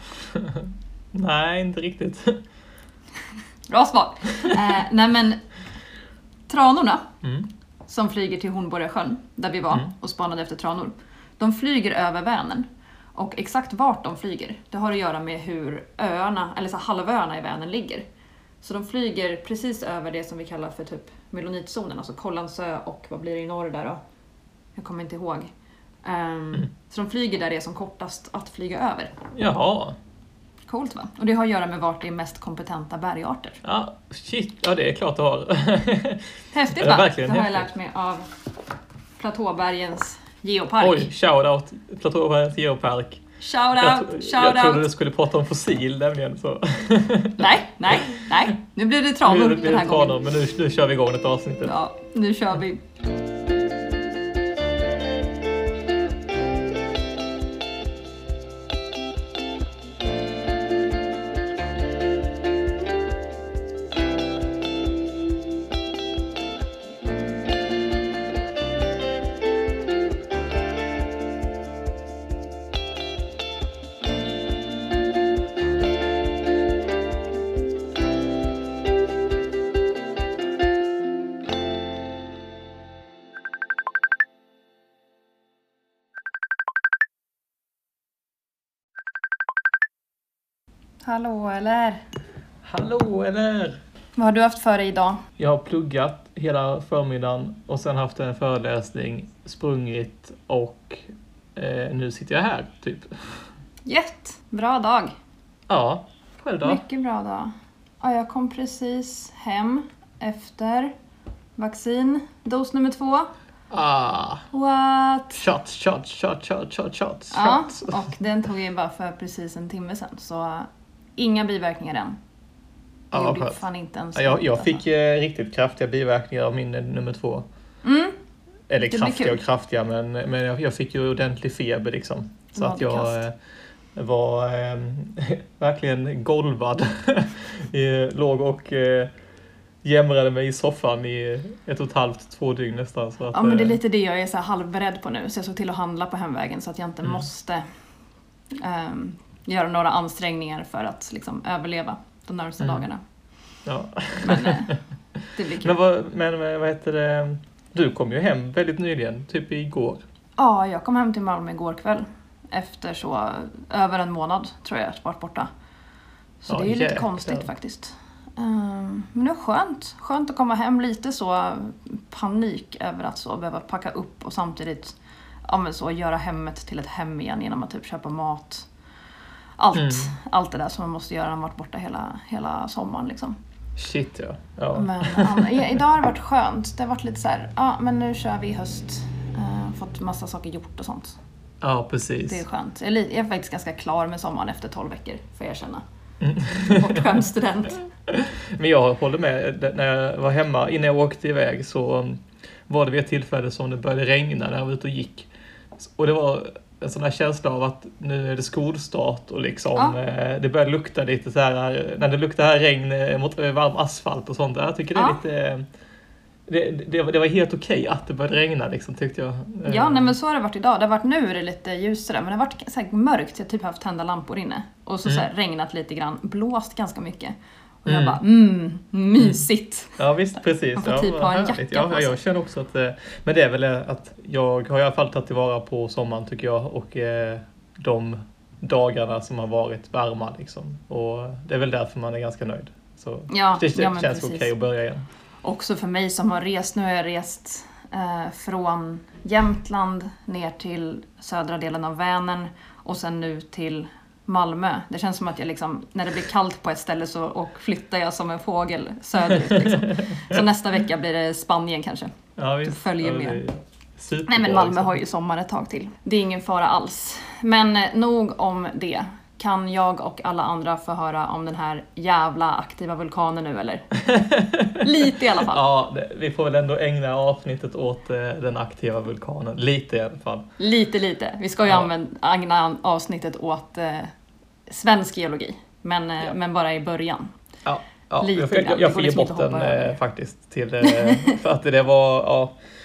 Nej, inte riktigt. Bra svar! Eh, nej men, tranorna Mm. som flyger till Hornborgasjön, där vi var Mm. och spanade efter tranor, de flyger över Vänern. Och exakt vart de flyger, det har att göra med hur öarna, eller så här, halvöarna i Vänern ligger. Så de flyger precis över det som vi kallar för typ melonitzonen, alltså Kållandsö och vad blir det i norr där då? Jag kommer inte ihåg. Ehm, Mm. Så de flyger där det är som kortast att flyga över. Jaha. Coolt va? Och det har att göra med vart det är mest kompetenta bergarter. Ja, shit. Ja, det är klart du har. Häftigt Ja, va? verkligen det har jag häftigt. lärt mig av Platåbergens geopark. Oj, shoutout. Platåbergets geopark. Shout Jag, out, tro- shout jag trodde du out. skulle prata om fossil nämligen. Så. Nej, nej, nej. Nu blir det Nu tranor blir det den här tranor, gången. men nu, nu kör vi igång detta avsnittet. Ja, nu kör vi. Hallå eller? Hallå eller? Vad har du haft för dig idag? Jag har pluggat hela förmiddagen och sen haft en föreläsning, sprungit och eh, nu sitter jag här, typ. Jätt! Bra dag. Ja, själv då? Mycket bra dag. Ja, jag kom precis hem efter vaccin, dos nummer två. Ah, What? shots, shots, shots, shots, shots, shots. Ja, shots. och den tog jag in bara för precis en timme sedan. Så eh, inga biverkningar än. Det Ja, vad gjorde skönt. fan inte ens Ja, Jag, jag ont, fick alltså. eh, riktigt kraftiga biverkningar av min eh, nummer två. Mm, Eller blir kraftiga kul. och kraftiga, men, men jag, jag fick ju ordentlig feber liksom. Så att jag eh, Magkast. var eh, verkligen golvad. Eh, Låg och eh, jämrade mig i soffan i ett och ett halvt, två dygn nästan. Så att, ja men det är eh, lite det jag är så här halvberedd på nu. Så jag såg till att handla på hemvägen så att jag inte Mm. måste ehm, göra några ansträngningar för att liksom, överleva de närmsta Mm. dagarna. ja. Men eh, det blir kul. Men, vad, men eh, vad heter det? Du kom ju hem väldigt nyligen, typ igår. Ja, jag kom hem till Malmö igår kväll. Efter så över en månad tror jag att jag varit borta. Så Ja, det är ju lite jäklar. konstigt faktiskt. Ehm, Men det är skönt. Skönt att komma hem lite så panik över att så behöva packa upp och samtidigt ja, men så, göra hemmet till ett hem igen genom att typ köpa mat. Allt, Mm. allt det där som man måste göra när man varit borta hela, hela sommaren. Liksom. Shit ja. ja. Men an- i- idag har det varit skönt. Det har varit lite så här, ja men nu kör vi i höst. Eh, fått massa saker gjort och sånt. Ja, Det är precis. skönt. Jag är li- jag är faktiskt ganska klar med sommaren efter 12 veckor, får jag erkänna. Mm. Bortskämd student. Men jag håller med. Det- När jag var hemma, innan jag åkte iväg, så um, var det vid ett tillfälle som det började regna när jag var ute och gick. S- Och det var en sån här känsla av att nu är det skolstart och liksom Ja. eh, det börjar lukta lite så här, eh, när det luktar här regn eh, mot eh, varm asfalt och sånt där. Jag tycker det är Ja. lite... eh, Det, det, var- det var helt okej att det började regna liksom, tyckte jag. Eh, Ja, nej, men så har det varit idag. Det har varit nu är det lite ljusare, men det har varit så här mörkt. Jag har typ haft tända lampor inne. Och så, så här regnat lite grann, blåst ganska mycket. Och jag Mm. bara, mm, mysigt. Ja visst, precis. Man får ja, typ vad ha en härligt. jacka på ja, sig. Jag känner också att, eh, men det är väl eh, att jag har i alla fall tagit tillvara på sommaren tycker jag och eh, de dagarna som har varit varma liksom. Och det är väl därför man är ganska nöjd. Så Ja, Mm. det kän- ja, men känns precis. okej att börja igen. Också för mig som har rest, nu har jag rest eh, från Jämtland ner till södra delen av Vänern och sen nu till Malmö. Det känns som att jag liksom, när det blir kallt på ett ställe så och flyttar jag som en fågel söderut. Liksom. Så nästa vecka blir det Spanien kanske. Ja, följer Ja, det med. är superbra, Nej men Malmö liksom. har ju sommar ett tag till. Det är ingen fara alls. Men eh, nog om det. Kan jag och alla andra få höra om den här jävla aktiva vulkanen nu eller? Lite i alla fall. Ja, det, vi får väl ändå ägna avsnittet åt eh, den aktiva vulkanen. Lite i alla fall. Lite, lite. Vi ska ju Ja. använda, ägna avsnittet åt eh, svensk geologi, men, eh, Ja. men bara i början. Ja, ja Lite jag, får- grann. jag, Det jag går får ge liksom bort inte att den hoppa över. eh, faktiskt. Till, eh, för att det var, ja.